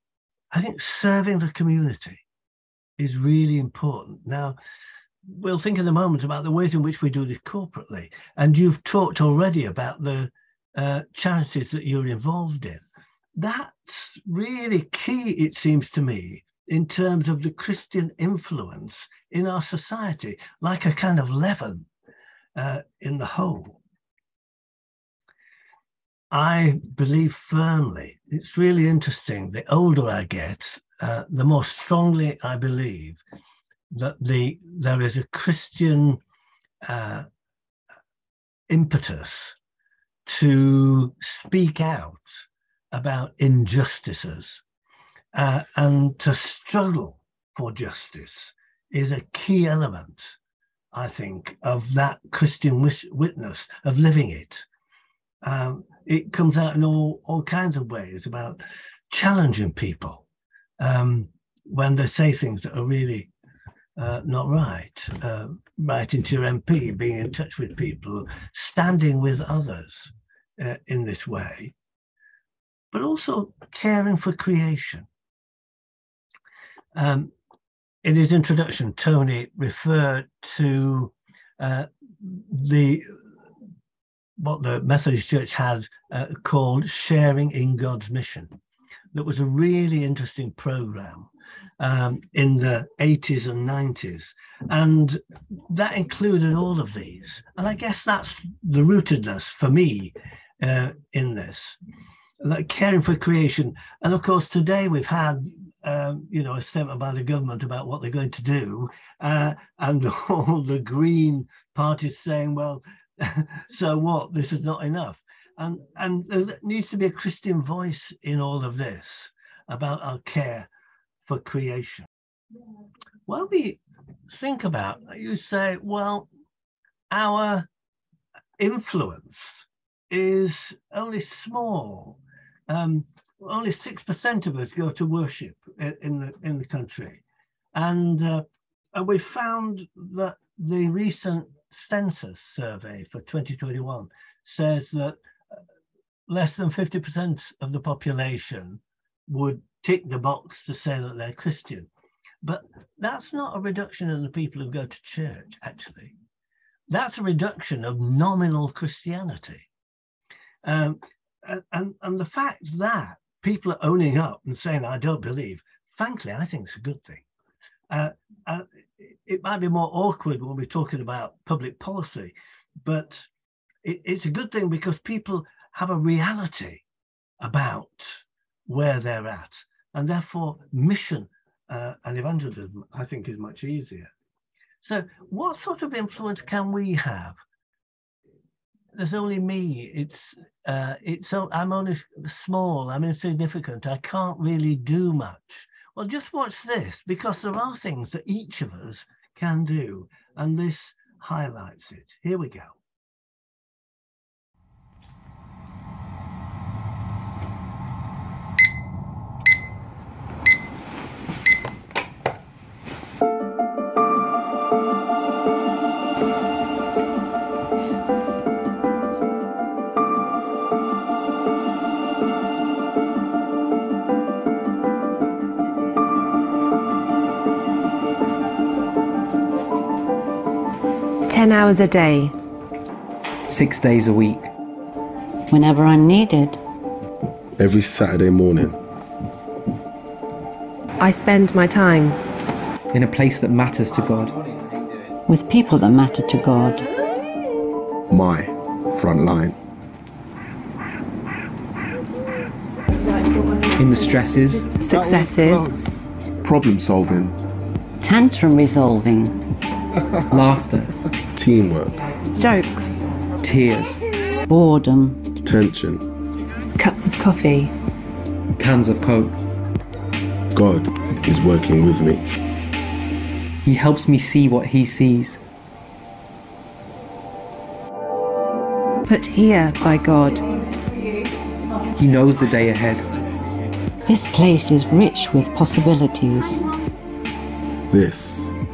I think serving the community is really important. Now, we'll think in a moment about the ways in which we do this corporately. And you've talked already about the uh, charities that you're involved in. That's really key, it seems to me, in terms of the Christian influence in our society, like a kind of leaven uh, in the whole. I believe firmly, it's really interesting. The older I get, uh, the more strongly I believe that the there is a Christian uh, impetus to speak out about injustices uh, and to struggle for justice is a key element, I think, of that Christian witness of living it. Um, it comes out in all, all kinds of ways about challenging people um, when they say things that are really uh, not right. Uh, writing to your MP, being in touch with people, standing with others uh, in this way, but also caring for creation. Um, in his introduction, Tony referred to uh, the what the Methodist Church had uh, called Sharing in God's Mission. That was a really interesting program um, in the 80s and 90s. And that included all of these. And I guess that's the rootedness for me uh, in this, like caring for creation. And of course, today we've had um, you know, a statement by the government about what they're going to do, uh, and all the Green parties saying, "Well, so what? This is not enough." And and there needs to be a Christian voice in all of this about our care for creation. When we think about, you say, well, our influence is only small. Um, only six percent of us go to worship in the in the country, and uh, and we found that the recent census survey for 2021 says that uh, less than 50% of the population would tick the box to say that they're Christian. But that's not a reduction in the people who go to church, actually. That's a reduction of nominal Christianity. Um, and, and the fact that people are owning up and saying, I don't believe, frankly, I think it's a good thing. Uh, uh, it might be more awkward when we're talking about public policy, but it, it's a good thing because people have a reality about where they're at. And therefore, mission uh, and evangelism, I think, is much easier. So, what sort of influence can we have? There's only me. It's uh, it's. I'm only small. I'm insignificant. I can't really do much. Well, just watch this because there are things that each of us can do, and this highlights it. Here we go. 10 hours a day. Six days a week. Whenever I'm needed. Every Saturday morning. I spend my time in a place that matters to God. With people that matter to God. My front line. In the stresses, successes, problem solving, tantrum resolving, laughter, teamwork, jokes, tears, boredom, tension, cups of coffee, cans of Coke. God is working with me. He helps me see what He sees. Put here by God. He knows the day ahead. This place is rich with possibilities. This